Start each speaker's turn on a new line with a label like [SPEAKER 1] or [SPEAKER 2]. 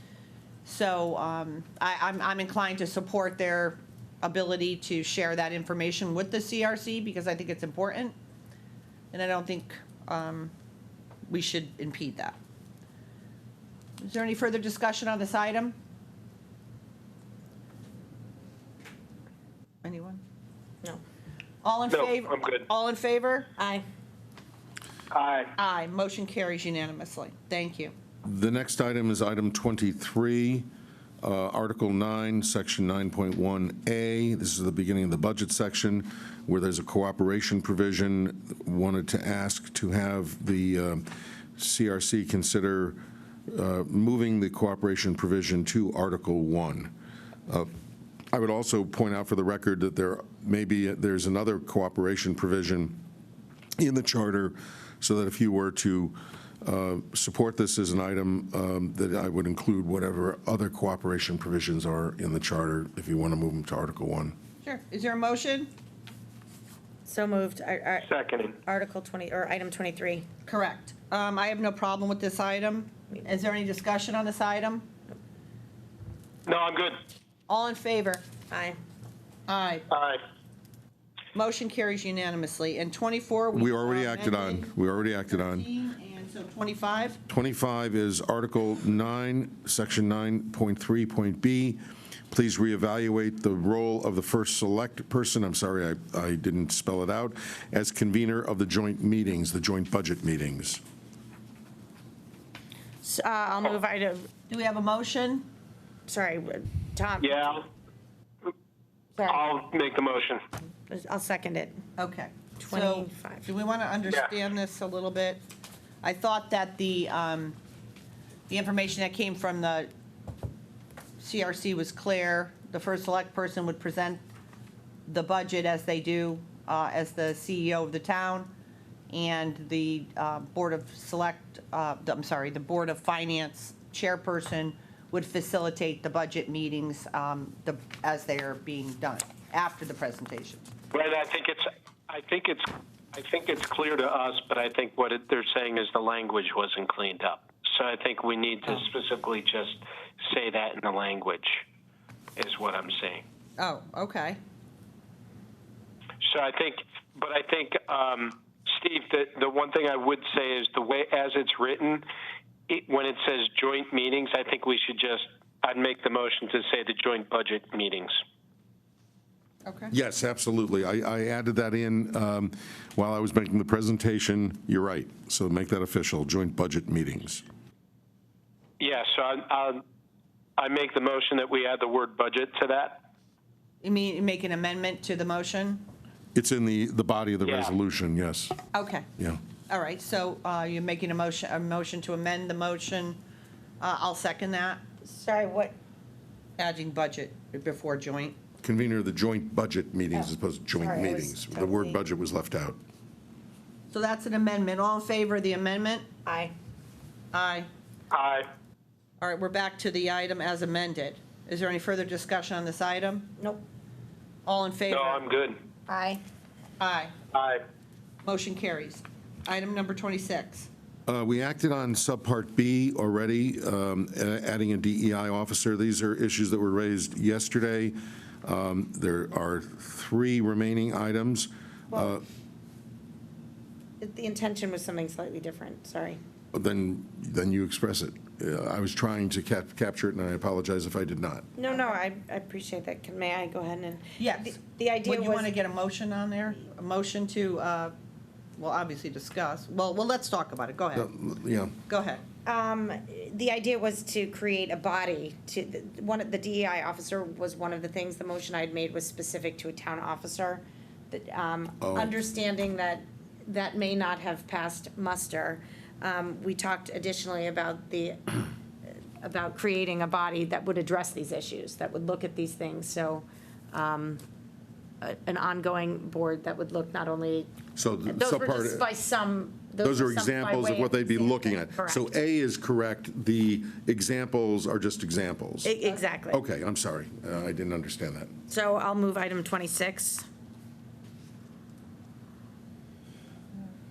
[SPEAKER 1] So um, I, I'm, I'm inclined to support their ability to share that information with the CRC because I think it's important. And I don't think um, we should impede that. Is there any further discussion on this item? Anyone?
[SPEAKER 2] No.
[SPEAKER 1] All in
[SPEAKER 3] No,
[SPEAKER 1] favor?
[SPEAKER 3] I'm good.
[SPEAKER 1] All in favor?
[SPEAKER 2] Aye.
[SPEAKER 3] Aye.
[SPEAKER 1] Aye, motion carries unanimously. Thank you.
[SPEAKER 4] The next item is item 23, uh, Article 9, Section 9.1A. This is the beginning of the budget section where there's a cooperation provision. Wanted to ask to have the uh, CRC consider uh, moving the cooperation provision to Article 1. I would also point out for the record that there may be, there's another cooperation provision in the charter, so that if you were to uh, support this as an item, um, that I would include whatever other cooperation provisions are in the charter, if you want to move them to Article 1.
[SPEAKER 1] Sure, is there a motion?
[SPEAKER 2] So moved. Ar- ar-
[SPEAKER 3] Seconding.
[SPEAKER 2] Article 20, or item 23.
[SPEAKER 1] Correct. Um, I have no problem with this item. Is there any discussion on this item?
[SPEAKER 3] No, I'm good.
[SPEAKER 1] All in favor?
[SPEAKER 2] Aye.
[SPEAKER 1] Aye.
[SPEAKER 3] Aye.
[SPEAKER 1] Motion carries unanimously. And 24, we...
[SPEAKER 4] We already
[SPEAKER 1] are
[SPEAKER 4] acted on,
[SPEAKER 1] amending
[SPEAKER 4] we already acted on.
[SPEAKER 1] 13, And so 25,
[SPEAKER 4] 25 is Article 9, Section 9.3, point B. Please reevaluate the role of the first select person, I'm sorry, I I didn't spell it out, as convener of the joint meetings, the joint budget meetings.
[SPEAKER 2] S- uh, I'll move item,
[SPEAKER 1] do we have a motion?
[SPEAKER 2] sorry, uh, Tom.
[SPEAKER 3] Yeah,
[SPEAKER 2] Sorry.
[SPEAKER 3] I'll make the motion.
[SPEAKER 2] I'll second it.
[SPEAKER 1] Okay. So,
[SPEAKER 2] 25.
[SPEAKER 1] Do we want to understand this a little bit? I thought that the, um, the information that came from the CRC was clear. The first select person would present the budget as they do, uh, as the CEO of the town. And the uh, Board of Select, uh, I'm sorry, the Board of Finance chairperson would facilitate the budget meetings um, the- as they are being done, after the presentation.
[SPEAKER 3] Right, I think it's, I think it's, I think it's clear to us, but I think what it- they're saying is the language wasn't cleaned up. So I think we need to specifically just say that in the language, is what I'm saying.
[SPEAKER 1] Oh, okay.
[SPEAKER 3] So I think, but I think, um, Steve, the, the one thing I would say is the way, as it's written, it, when it says joint meetings, I think we should just, I'd make the motion to say the joint budget meetings.
[SPEAKER 1] Okay.
[SPEAKER 4] Yes, absolutely. I, I added that in um, while I was making the presentation. You're right. So make that official, joint budget meetings.
[SPEAKER 3] Yeah, so I, I, I make the motion that we add the word budget to that.
[SPEAKER 1] You mean, make an amendment to the motion?
[SPEAKER 4] It's in the, the body of the
[SPEAKER 3] Yeah.
[SPEAKER 4] resolution, yes.
[SPEAKER 1] Okay,
[SPEAKER 4] Yeah.
[SPEAKER 1] all right, so uh, you're making a motion, a motion to amend the motion. Uh, I'll second that,
[SPEAKER 2] Sorry, what,
[SPEAKER 1] adding budget before joint.
[SPEAKER 4] Convener of the joint budget meetings
[SPEAKER 2] Oh,
[SPEAKER 4] as opposed to joint
[SPEAKER 2] sorry, I was
[SPEAKER 4] meetings. The word
[SPEAKER 2] totally-
[SPEAKER 4] budget was left out.
[SPEAKER 1] So that's an amendment. All in favor of the amendment?
[SPEAKER 2] aye.
[SPEAKER 1] Aye.
[SPEAKER 3] Aye.
[SPEAKER 1] All right, we're back to the item as amended. Is there any further discussion on this item?
[SPEAKER 2] Nope.
[SPEAKER 1] All in favor?
[SPEAKER 3] No, I'm good.
[SPEAKER 2] Aye.
[SPEAKER 1] Aye.
[SPEAKER 3] Aye.
[SPEAKER 1] Motion carries. Item number 26.
[SPEAKER 4] Uh, We acted on subpart B already, um, a- adding a DEI officer. These are issues that were raised yesterday. Um, There are three remaining items. Uh,
[SPEAKER 2] The intention was something slightly different, sorry.
[SPEAKER 4] Then, then you express it. Uh, I was trying to cap- capture it, and I apologize if I did not.
[SPEAKER 2] No, no, I I appreciate that. Can- May I go ahead and?
[SPEAKER 1] Yes.
[SPEAKER 2] The- The idea
[SPEAKER 1] Would you want to
[SPEAKER 2] was,
[SPEAKER 1] get a motion on there? A motion to, uh, well, obviously discuss. Well, well, let's talk about it. Go ahead.
[SPEAKER 4] Yeah,
[SPEAKER 1] Go ahead.
[SPEAKER 2] the idea was to create a body to, the- one, of the DEI officer was one of the things, the motion I had made was specific to a town officer. That, um,
[SPEAKER 4] Oh.
[SPEAKER 2] Understanding that that may not have passed muster. Um, We talked additionally about the about creating a body that would address these issues, that would look at these things. So um, a- an ongoing board that would look not only,
[SPEAKER 4] so the
[SPEAKER 2] those were
[SPEAKER 4] subpart,
[SPEAKER 2] just by some.
[SPEAKER 4] those are
[SPEAKER 2] were some by
[SPEAKER 4] examples of
[SPEAKER 2] way
[SPEAKER 4] what they'd be looking at.
[SPEAKER 2] example.
[SPEAKER 4] So
[SPEAKER 2] Correct.
[SPEAKER 4] A is correct, the examples are just examples.
[SPEAKER 2] E- Exactly.
[SPEAKER 4] Okay, I'm sorry, Uh, I didn't understand that.
[SPEAKER 2] So I'll move item 26.